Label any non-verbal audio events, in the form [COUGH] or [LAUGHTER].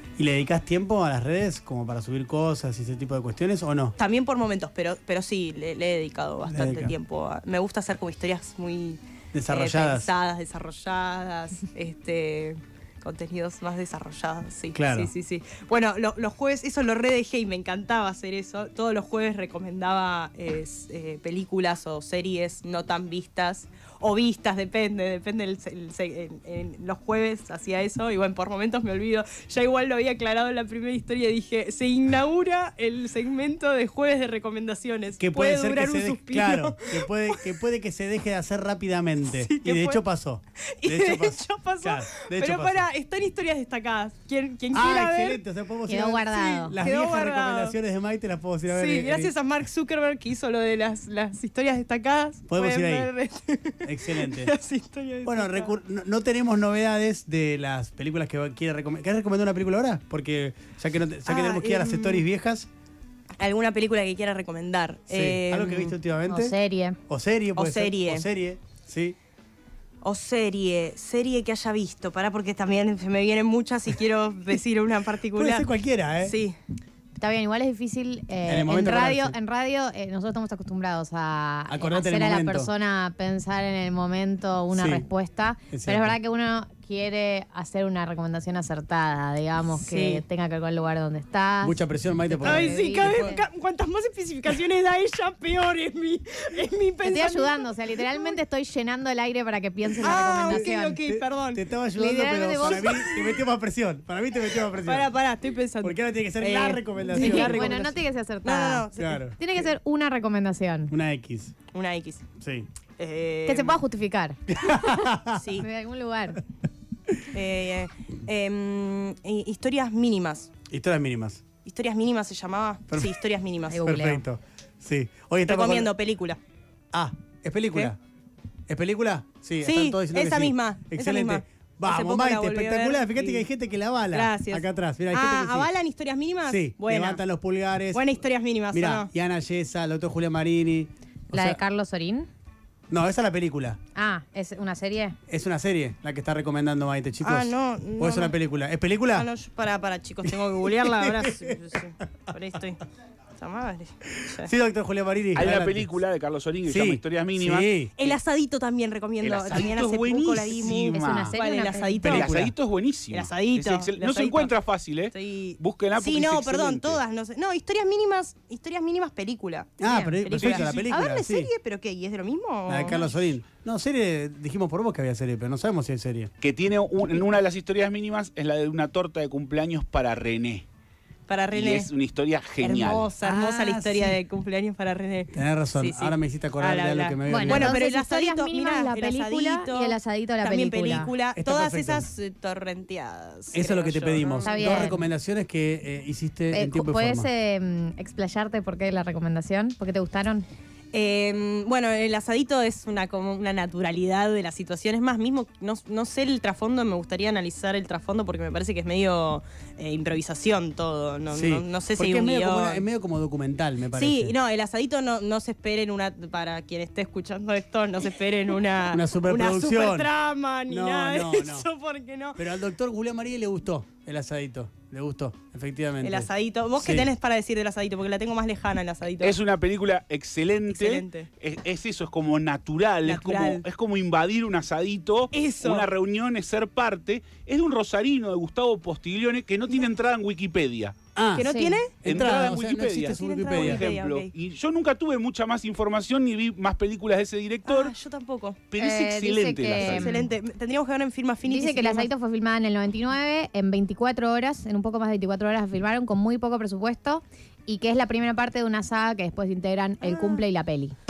¿Y le dedicas tiempo a las redes como para subir cosas y ese tipo de cuestiones o no? También por momentos, pero, pero sí, le, le he dedicado bastante dedica. tiempo. a- me gusta hacer como historias muy eh, Desarrolladas. pensadas, desarrolladas, este contenidos más desarrollados, sí. Claro. Sí, sí, sí. Bueno, lo- los jueves, eso lo re dejé y me encantaba hacer eso. Todos los jueves recomendaba eh, s- eh, películas o series no tan vistas, o vistas, depende, depende. el se- el se- el- en los jueves hacía eso y bueno, por momentos me olvido. Ya igual lo había aclarado en la primera historia, dije, se inaugura el segmento de jueves de recomendaciones. que puede, ser durar que se un de- suspiro. claro que puede que puede que se deje de hacer rápidamente Sí, y que de puede- hecho pasó Y [LAUGHS] de hecho pasó. Claro, de hecho pero pasó. para, están historias destacadas. Quien, quien quiera ah ver. excelente o sea, podemos ir a Quedó ver- guardado. las Quedó viejas guardado. recomendaciones de Maite las podemos ir a ver Sí, en- gracias a Mark Zuckerberg que hizo lo de las, las historias destacadas. Podemos Pueden ir ahí. ver [LAUGHS] excelente las historias bueno destacadas. recur- no, no tenemos novedades de las películas que va- quiere recomendar ¿querés recomendar una película ahora? porque ya que, no te- ya que Ah, tenemos que ir a las em, stories viejas ¿Alguna película que quiera recomendar? sí. Eh, algo que viste O últimamente serie. o serie O puede ser. serie. o serie sí O serie, serie que haya visto. Pará, porque también se me vienen muchas [LAUGHS] y quiero decir una en puede particular. ser cualquiera eh Sí, Está bien, igual es difícil. eh, En el en, momento radio, acordarse. en radio eh, nosotros estamos acostumbrados a eh, Acordate en hacer el a la momento. persona pensar en el momento una Sí, respuesta. es pero cierto. es verdad que uno quiere hacer una recomendación acertada, digamos, que Sí. tenga que ver con el lugar donde está. mucha presión Maite por Ay, sí, cada vez- Viste. ca- cuantas más especificaciones da ella, peor es mi, es mi Te estoy pensamiento. ayudando, o sea, literalmente estoy llenando el aire para que pienses la Ah, recomendación. ok, ok, Te- perdón. Te estaba ayudando, Liderarme de pero vos. para mí te metió más presión. Para mí te metió más presión. Pará, pará, estoy pensando. Porque ahora tiene que ser la Eh, recomendación. Sí, la [LAUGHS] bueno, recomendación. no tiene que ser No, acertada. no, no. Claro. Tiene que ser una recomendación. Una X. Una X. Sí. Eh, Que se pueda justificar Sí. de algún lugar. Eh, eh, eh, historias mínimas. Historias mínimas. Historias mínimas se llamaba. Sí, historias mínimas. Ahí va. Googleo. Perfecto. Sí. Hoy estamos Recomiendo con- película. Ah, ¿es película? ¿Es película? Sí, Sí, están todos diciendo que esa sí. misma, esa Excelente. misma. Hace Vamos, poco la Maite, volví a espectacular. ver Fíjate y- que hay gente que la avala. Gracias. Acá atrás. Mirá, hay gente Ah, que sí. ¿avalan historias mínimas? Sí, Buena. levantan los pulgares. Buena historias mínimas. ¿o Mirá, no? y Ana Yesa, la otra Julia Marini. O ¿La sea- de Carlos Sorín? No, esa es la película. Ah, ¿es una serie? Es una serie la que está recomendando Maite, chicos. Ah, no, ¿O no, es una no. película? ¿Es película? Ah, no, yo- pará, pará, chicos, tengo que [LAUGHS] googlearla ahora. Sí, sí, sí. Por ahí estoy. Puta madre. Ya. Sí, doctor Julia Marini. Hay una adelante. película de Carlos Sorín que Sí, se llama Historias Mínimas. Sí. El asadito también recomiendo. El asadito también es hace poco la vi muy- buenísima. ¿Es una serie? ¿Cuál, el una asadito? Pero el Película. asadito es buenísimo. El asadito, Es excel- el no se asadito. encuentra fácil, ¿eh? Sí. Búsquenla Sí, porque es no, perdón, excelente. todas, no sé. No, historias mínimas, historias mínimas película. Ah, Bien, pero película. perfecto, la Sí, sí, sí. película. A ver, la sí. serie, pero ¿qué? ¿Y es de lo mismo? La de Carlos Sorín. No, serie, dijimos por vos que había serie, pero no sabemos si hay serie. Que tiene un- en una de las historias mínimas es la de una torta de cumpleaños para René. Para Y René. es una historia genial. Hermosa, hermosa Ah, la historia sí. de cumpleaños para René. Tenés razón, Sí, sí. ahora me hiciste acordar Ala, de algo ala. que me había Bueno, Bueno, olvidado. pero el Entonces, historias asadito, mínimas, mirá, la el película asadito, y el asadito, la también película. Está todas perfecto. esas eh, torrenteadas. Eso es lo creo que te yo, pedimos. ¿no? Está Dos bien. recomendaciones que eh, hiciste Eh, en tiempo y ¿Puedes forma. eh, explayarte por qué la recomendación? ¿Por qué te gustaron? Eh, bueno, el asadito es una, como una naturalidad de las situaciones. Más mismo, no, no sé el trasfondo, me gustaría analizar el trasfondo porque me parece que es medio eh, improvisación todo. No, Sí, no, no sé si porque hay es un medio, como guión. una- es medio como documental, me parece. Sí, no, el asadito no, no se esperen una, para quien esté escuchando esto, no se esperen una, [LAUGHS] Una superproducción. trama ni No, nada no, de no. eso, porque no. Pero al doctor Julia María le gustó el asadito. Le gustó, efectivamente. El asadito. ¿Vos qué Sí. tenés para decir del asadito? Porque la tengo más lejana el asadito. Es una película excelente. Excelente. Es, es eso, es como natural, Es, Natural. como, es como invadir un asadito, Eso. una reunión, es ser parte. Es de un rosarino de Gustavo Postiglione que no tiene entrada en Wikipedia. Ah, ¿Que no sí. tiene? entrada, Entrada en o sea, no Wikipedia. existe su Tiene entrada en Por Wikipedia. Wikipedia, ejemplo. ok. Y yo nunca tuve mucha más información ni vi más películas de ese director, Ah, yo tampoco. pero es Eh, dice excelente el que- asadito. Excelente. Tendríamos que ver en Film Affinity. Dice si que el tenemos- asadito fue filmada en el 99, en 24 horas, en un poco más de 24 horas la filmaron con muy poco presupuesto y que es la primera parte de una saga que después integran el cumple y la peli.